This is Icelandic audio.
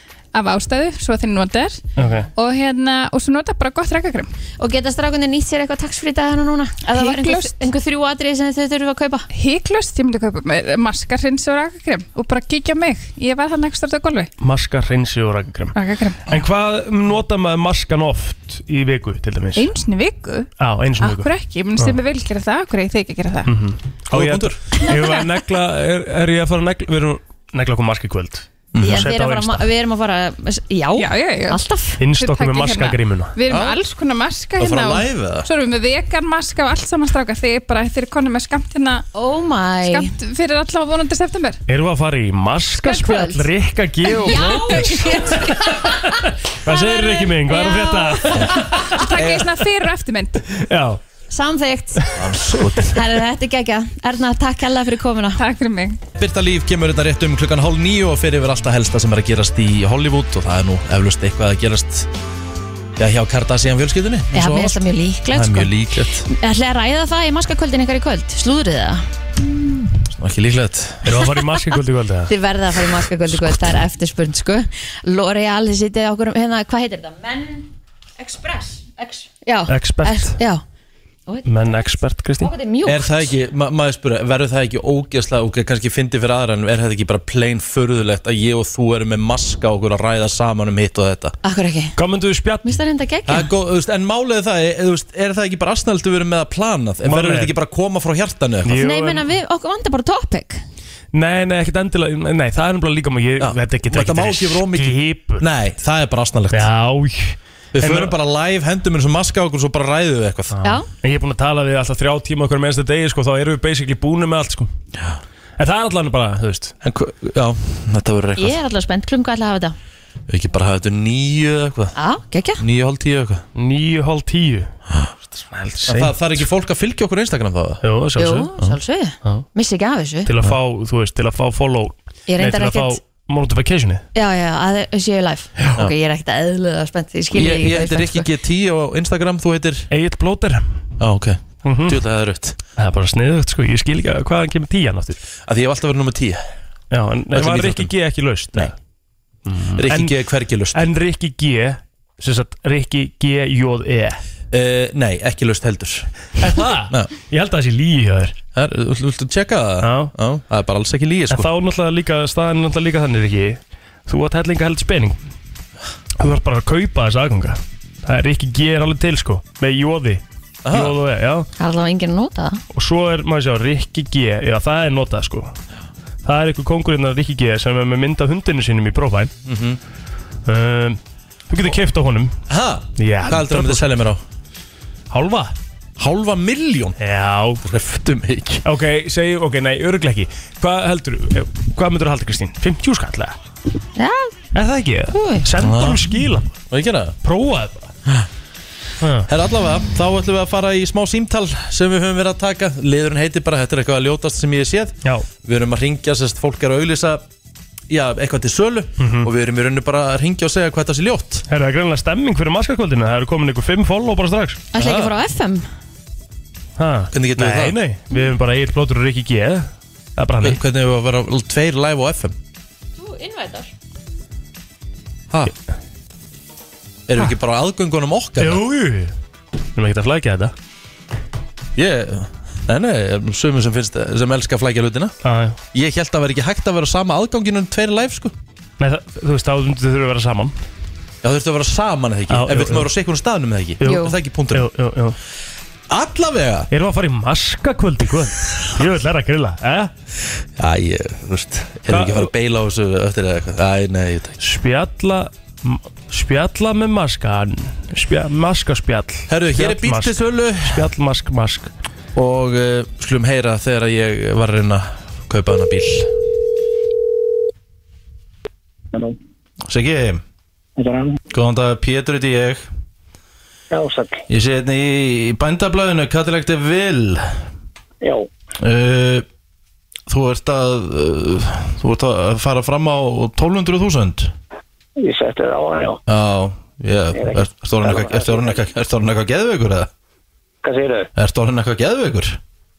af ástæðu, svo þeir nota er Ok. og hérna, og svo nota bara gott rækakrem Og geta strákunni nýtt sér eitthvað taxfree dagana núna? Að það var einhver, Hiklaust. einhver þrjú atrið sem þau þurfum að kaupa? híklaust, ég myndi kaupa með maskar, hreins og rakakrem og bara kíkja á mig, ég var þannig ekki stort á gólfi Maska, reynsi og rakakrem rakakrem, En hvað nota maður maskan oft í viku, til dæmis? einsni viku Á, eins og viku Ah. akkur ekki, ég myndi sem vil gera það akkur ég þykja gera það, Góða ég- punktur. Ég var að negla, er, er ég að fara að negla Við erum að negla okkur mask í kvöld Já, Setja við á erum að fara, Insta. við erum að fara já, Já, já, já. alltaf Finnst okkur með Takið maskagrímuna við erum Ah. með alls konar maska Að fara hérna að og- live eða? svo erum við með vegan maska og allt saman stráka þegar bara þeir eru konum með skamt hérna Oh my skamt fyrir allavega vonandi september Erum við að fara í maskaspjall, Kvöld. Rikka G og Hvað segir Rikki minn, hvað er þetta? svo Eh, takk ég svona fyrir og eftirmynd Já, Samþygt Herra, Þetta er gegja Erna, takk hella fyrir komuna takk fyrir mig Birta Líf kemur þetta rétt um klukkan hálf níu og fyrir yfir alltaf helsta sem er að gerast í Hollywood og það er nú eflust eitthvað að gerast já, hjá Kardashian fjölskyldunni Já, eins og ávallt. mér finnst það Það mjög líklegt er sko. mjög líklegt, Ætli að ræða það í maskakvöldin ykkar í kvöld Slúðrið það Svona ekki líklegt erum við að fara í maskakvöld í kvöld eða? Þið verða að fara í maskakvöld í kvöld Það er eftirspurn sko L'Oreal, þið sitið okkur um hérna, Hvað heitir þetta? Men Express Ex Já Expert. Ex- Já Menn expert, Kristín Ó, Þetta er mjúkt Er það ekki, ma maður spura, verður það ekki ógeðslega og kannski fyndi fyrir aðra en er þetta ekki bara plain förðulegt að ég og þú erum með maska okkur að ræða saman um hitt og þetta Akkur ekki Hvað myndu við spjall? Mér finnst það reynda Það gegja er góð, þú veist, En málið er það, er, þú veist, er það ekki bara asnaldu við erum með að plana en verður Málið er- þetta ekki bara að koma frá hjartanu eða eitthvað? Jú, Nei, en- ég meina við, okkur vantar bara topic Nei, nei, ekkert endilega Nei, það er nefnilega líka maður ég- Já. Þetta getur Þetta má ekki vera of mikið- skipur Nei, það er bara asnalegt Já, Við En- förum bara live, hendum eins og maska okkur og svo bara ræðum við eitthvað Já En ég er búin að tala við alltaf þrjá tíma okkur með einsta degi sko, þá erum við basically búinu með allt sko. En það er allan bara, þú veist en, hva- Já, þetta verður eitthvað Ég er alltaf spennt Klunga ætla að hafa þetta Við ekki bara hafa þetta nýju eða eitthvað Já, gekkja Nýju hálf tíu eða eitthvað Níu, hálf tíu Ah, Það er En seint það, það er ekki fólk að fylgja okkur á Instagram þá eða? Jú, Jú, sjálfsög sjálfsögðu, Já. missi ekki af þessu Til að fá, þú veist, til að fá follow Nei, Ég reyndar til að fá ekkert notificationi Já, já, að það séu live Ok, ég er ekkert eðlulega spennt Ég skil Ég, ég heitir ekki G10 á Instagram, þú heitir Egil blóter Já, ok, mm djúlega það er rutt Það er bara sniðugt, sko, ég skil ekki að- hvaðan kemur tían aftur Að því ég hef alltaf verið nummer 10 Já, en en Öllum var Rikki íþróttum. G ekki laust? Mm. Nei. Rikki En- G er hvergi lust En Rikki G, sem sagt, Rikki G, J, E uh, Nei, ekki lust heldur Er það? Já. Ég held að það sé líi hjá þér Það er, viltu- Viltu tjekka það? Já. Það er bara alls ekki líið En sko þá náttúrulega líka, staðan er náttúrulega líka þannig ekki Þú átt hellinga held spening Þú þarf bara að kaupa þessa aðganga Það er ekki ger alveg til sko Með jóði, Aha. jóð og e, já Það er allavega enginn að nota það Og svo er, maður sjá, Rikki G Já, það er notað sko Það er einhver kongurinn að Rikki G sem er með mynda hundinu sínum í prófæn Mhm. um, Þú getur keift á honum Ha? Já, Hvað heldur það með þetta selja mér á? Hálfa? Hálfa miljón? Já, Reftu mig ok, segi, ok, nei, örugglega ekki Hvað heldur, eh, hvað myndur að halda Kristín? 50 skallega? Já, Er það ekki? Jú. Senda honum skila Og ég gera það prófa það bara. Herra allavega, þá ætlum við að fara í smá símtal sem við höfum verið að taka Liðurinn heitir bara, þetta er eitthvað að ljótast sem ég hef séð Já. Við erum að ringja, sérst, fólk er að auglýsa Já, eitthvað til sölu Og við erum í rauninu bara að ringja og segja hvað þetta sé ljótt Er Mhm. það greinlega stemming fyrir maskarkvöldinu? Það eru komin ykkur fimm follow bara strax ætla ekki að fara á FM ha. Hvernig getum nei, við Nei, það? nei, við erum bara Egil Plótur og Rikki G Það er bara hann Hvernig hefur að vera tveir live á FM? Þú innvætar Ha? Erum við ekki bara á aðgöngunum okkar? Jú, jú Við erum ekkert að flækja þetta Ég, nei, nei, sömur sem finnst sem elska að flækja hlutina ah, Ég held að vera ekki hægt að vera á sama aðganginum tveir live, sko Nei, það, þú veist, þá myndir þau þurfa að vera saman Já, þurftu að vera saman eða ekki Já, En jú, við ætlum jú. að vera á sikkunum staðnum eða ekki Jú. Er Það ekki punktur Jú, jú, jú Allavega Erum við að fara í maskakvöld í kvöld? Jú, það er að grilla eh? Æ, ég, þú veist Erum við Hva- ekki að fara að beila á þessu öttir eða eitthvað Æ, nei, ég veit ekki Spjalla m- Spjalla með maskan Spja, Maskaspjall Herru, hér er bíl til Spjallmask. sölu Spjallmask, mask Og uh, skulum heyra þegar ég var að reyna að kaupa hana bíl Halló. Siggi, Þetta er hann. góðan dag, Pétur heiti ég Já, sæll. Ég sé hérna í, í bændablaðinu Katalegt er vil Já. uh, Þú ert að uh, Þú ert að fara fram á 1200.000 Ég setti það á hann, já. Já, já, Ég er er- ertu orðin eitthvað- ertu orðin eitthvað ertu orðin eitthvað geðveikur eða? Hvað segir þau? Ertu orðin eitthvað geðveikur?